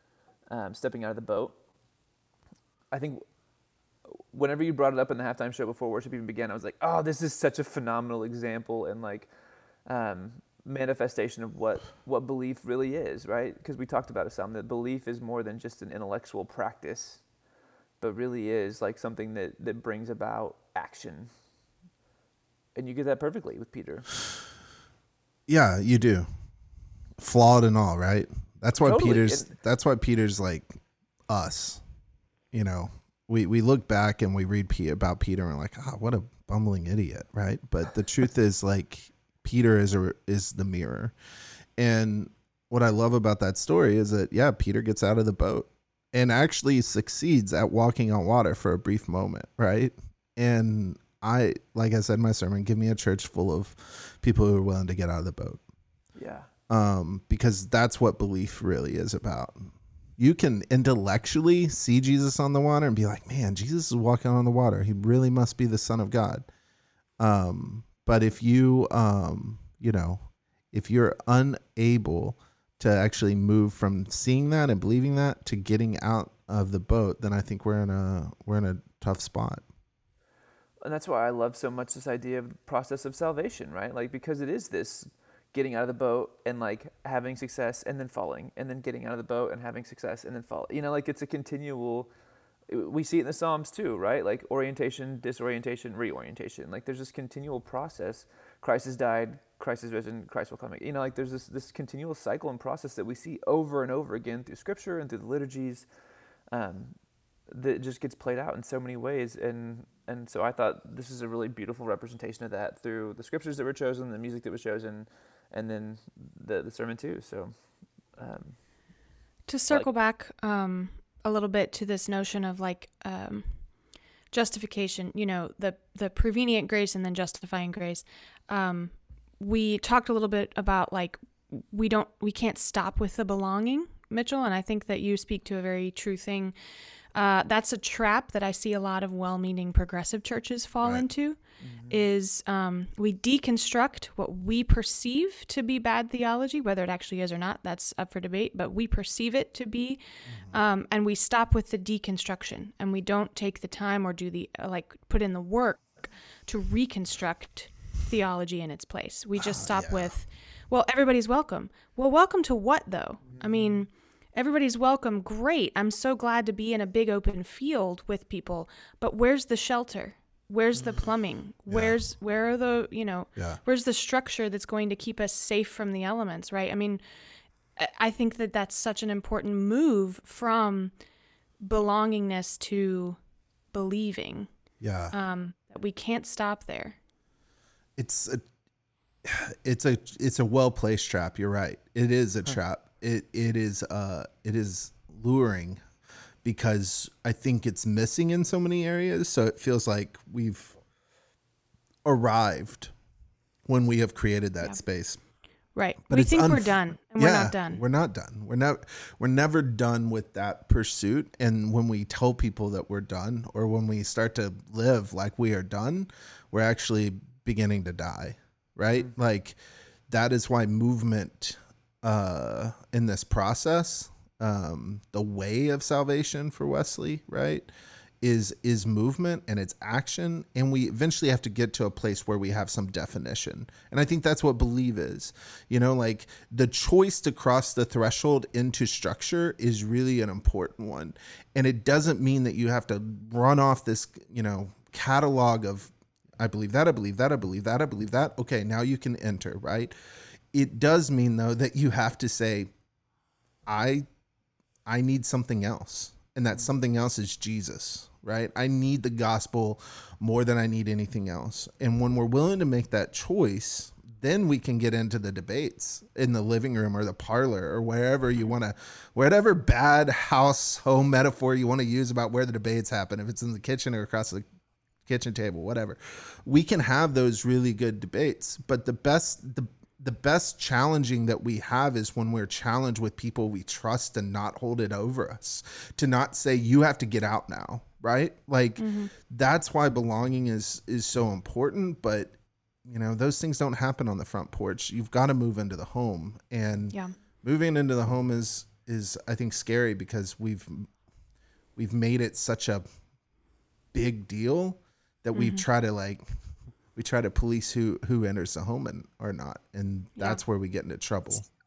um, stepping out of the boat. I think whenever you brought it up in the halftime show before worship even began, I was like, oh, this is such a phenomenal example and like um, manifestation of what what belief really is, right? Because we talked about it some that belief is more than just an intellectual practice, but really is like something that that brings about action. And you get that perfectly with Peter. Yeah, you do. Flawed and all, right? That's why Totally, Peter's and- that's why Peter's like us. You know, we we look back and we read P- about Peter and we're like, "Ah, what a bumbling idiot," right? But the truth is like Peter is a, is the mirror. And what I love about that story is that yeah, Peter gets out of the boat and actually succeeds at walking on water for a brief moment, right? And I like I said in my sermon, give me a church full of people who are willing to get out of the boat Yeah. um, because that's what belief really is about. You can intellectually see Jesus on the water and be like, man, Jesus is walking on the water. He really must be the Son of God. Um, but if you, um, you know, if you're unable to actually move from seeing that and believing that to getting out of the boat, then I think we're in a we're in a tough spot. and that's why I love so much this idea of the process of salvation, right? Like because it is this getting out of the boat and like having success and then falling and then getting out of the boat and having success and then fall. You know, like it's a continual we see it in the Psalms too, right? Like orientation, disorientation, reorientation. Like there's this continual process. Christ has died, Christ has risen, Christ will come again. You know, like there's this this continual cycle and process that we see over and over again through scripture and through the liturgies. Um, that just gets played out in so many ways and and so I thought this is a really beautiful representation of that through the scriptures that were chosen, the music that was chosen, and then the the sermon too. So um, To circle back um, a little bit to this notion of like um, justification, you know, the the prevenient grace and then justifying grace. Um, we talked a little bit about like we don't we can't stop with the belonging, Mitchell, and I think that you speak to a very true thing. Uh, that's a trap that I see a lot of well-meaning progressive churches fall Right. into. Is um, we deconstruct what we perceive to be bad theology, whether it actually is or not. That's up for debate, but we perceive it to be, um, and we stop with the deconstruction, and we don't take the time or do the uh, like put in the work to reconstruct theology in its place. We just stop with, well, everybody's welcome. Well, welcome to what though? I mean, everybody's welcome. Great. I'm so glad to be in a big open field with people, but where's the shelter? Where's the plumbing? Where's where are the, you know, Yeah. where's the structure that's going to keep us safe from the elements, right? I mean, I- I think that that's such an important move from belongingness to believing. Yeah. Um, that we can't stop there. it's a it's a it's a well placed trap. You're right. It is a trap. It it is uh it is luring because I think it's missing in so many areas. So it feels like we've arrived when we have created that Yeah. space. Right. But we think we're done, and we're not done. We're not done. We're not we're never done with that pursuit. And when we tell people that we're done, or when we start to live like we are done, we're actually beginning to die. Right? Like that is why movement uh in this process, um, the way of salvation for Wesley, right? is is movement and it's action. And we eventually have to get to a place where we have some definition. And i think that's what believe is you know like the choice to cross the threshold into structure is really an important one. And it doesn't mean that you have to run off this you know catalog of i believe that i believe that i believe that i believe that. Okay now you can enter right it does mean though that you have to say i i need something else and that something else is jesus right? I need the gospel more than I need anything else. And when we're willing to make that choice, then we can get into the debates in the living room or the parlor or wherever you want to, whatever bad house home metaphor you want to use about where the debates happen, if it's in the kitchen or across the kitchen table, whatever. We can have those really good debates. But the best, the the best challenging that we have is when we're challenged with people we trust and not hold it over us to not say you have to get out now right like mm-hmm. that's why belonging is is so important but you know those things don't happen on the front porch you've got to move into the home and yeah. moving into the home is is i think scary because we've we've made it such a big deal that mm-hmm. we try to like we try to police who who enters the home and or not and that's yeah. where we get into trouble